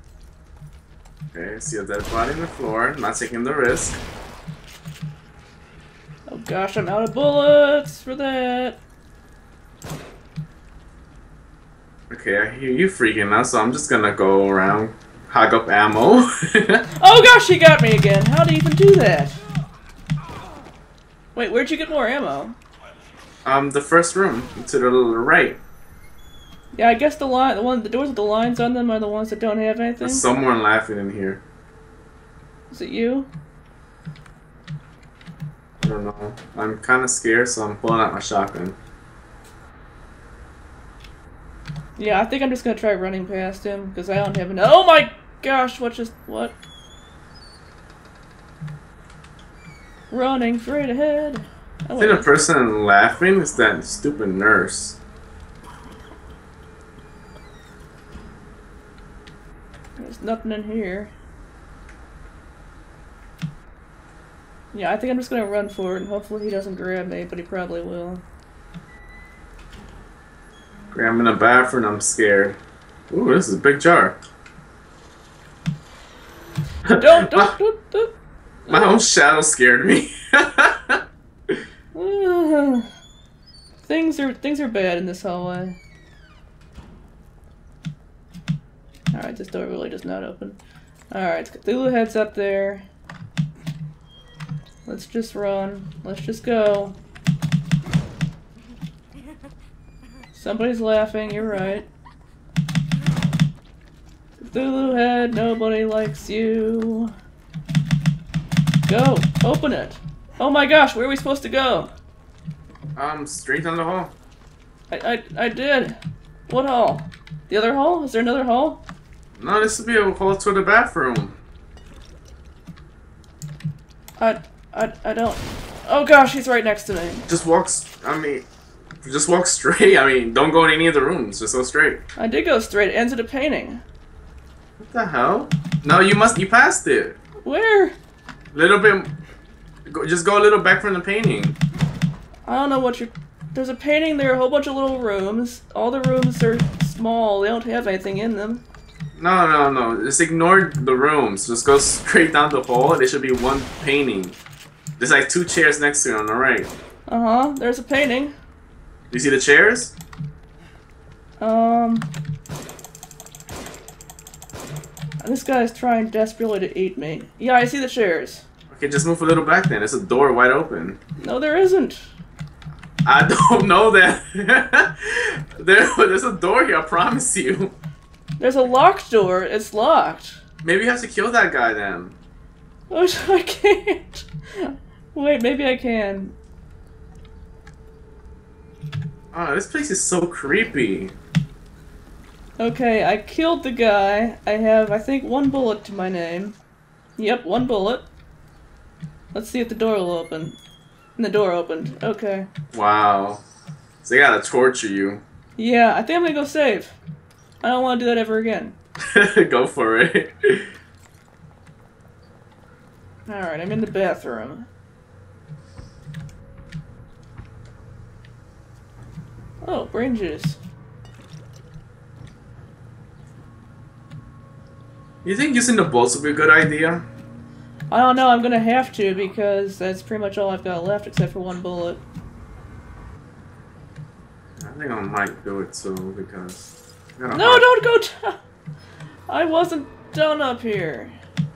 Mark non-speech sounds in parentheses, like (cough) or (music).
Okay, see a dead body on the floor. Not taking the risk. Oh gosh, I'm out of bullets for that. Okay, I hear you freaking out, so I'm just gonna go around, hog up ammo. (laughs) Oh gosh, he got me again. How did he even do that? Wait, where'd you get more ammo? um, the first room to the right. Yeah, I guess the line, the one, the doors with the lines on them are the ones that don't have anything. There's someone laughing in here. Is it you? I don't know. I'm kind of scared, so I'm pulling out my shotgun. Yeah, I think I'm just gonna try running past him because I don't have enough. Oh my gosh, what just what? Running straight ahead. Oh, I think the person laughing is that stupid nurse. There's nothing in here. Yeah, I think I'm just gonna run for it and hopefully he doesn't grab me, but he probably will. Okay, I'm in the bathroom. I'm scared. Ooh, this is a big jar. Don't, don't, (laughs) don't, don't. My own shadow scared me. Uh, (laughs) (sighs) things are things are bad in this hallway. Alright, this door really does not open. Alright, Cthulhu head's up there. Let's just run. Let's just go. Somebody's laughing, you're right. Cthulhu head, nobody likes you. Go. Open it. Oh my gosh, where are we supposed to go? Um, straight down the hall. I, I, I did. What hall? The other hall? Is there another hall? No, this would be a hall to the bathroom. I, I, I don't. Oh gosh, he's right next to me. Just walks... I mean, just walk (laughs) straight. I mean, don't go in any of the rooms. Just go straight. I did go straight. Ends at painting. What the hell? No, you must. You passed it. Where? Little bit. Go, just go a little back from the painting. I don't know what you're. There's a painting there, a whole bunch of little rooms. All the rooms are small. They don't have anything in them. No, no, no. Just ignore the rooms. Just go straight down the hall. There should be one painting. There's like two chairs next to it on the right. Uh huh. There's a painting. You see the chairs? Um. This guy's trying desperately to eat me. Yeah, I see the chairs. Okay, just move a little back then. There's a door wide open. No, there isn't. I (laughs) don't know that. (laughs) there, there's a door here. I promise you. There's a locked door. It's locked. Maybe you have to kill that guy then. Oh, (laughs) I can't. Wait, maybe I can. Oh, this place is so creepy. Okay, I killed the guy. I have, I think, one bullet to my name. Yep, one bullet. Let's see if the door will open. And the door opened. Okay. Wow. So they gotta torture you. Yeah, I think I'm gonna go save. I don't want to do that ever again. (laughs) Go for it. Alright, I'm in the bathroom. Oh, brain juice. You think using the bolts would be a good idea? I don't know, I'm gonna have to because that's pretty much all I've got left except for one bullet. I think I might do it too because. No, hard- don't go down! (laughs) I wasn't done up here.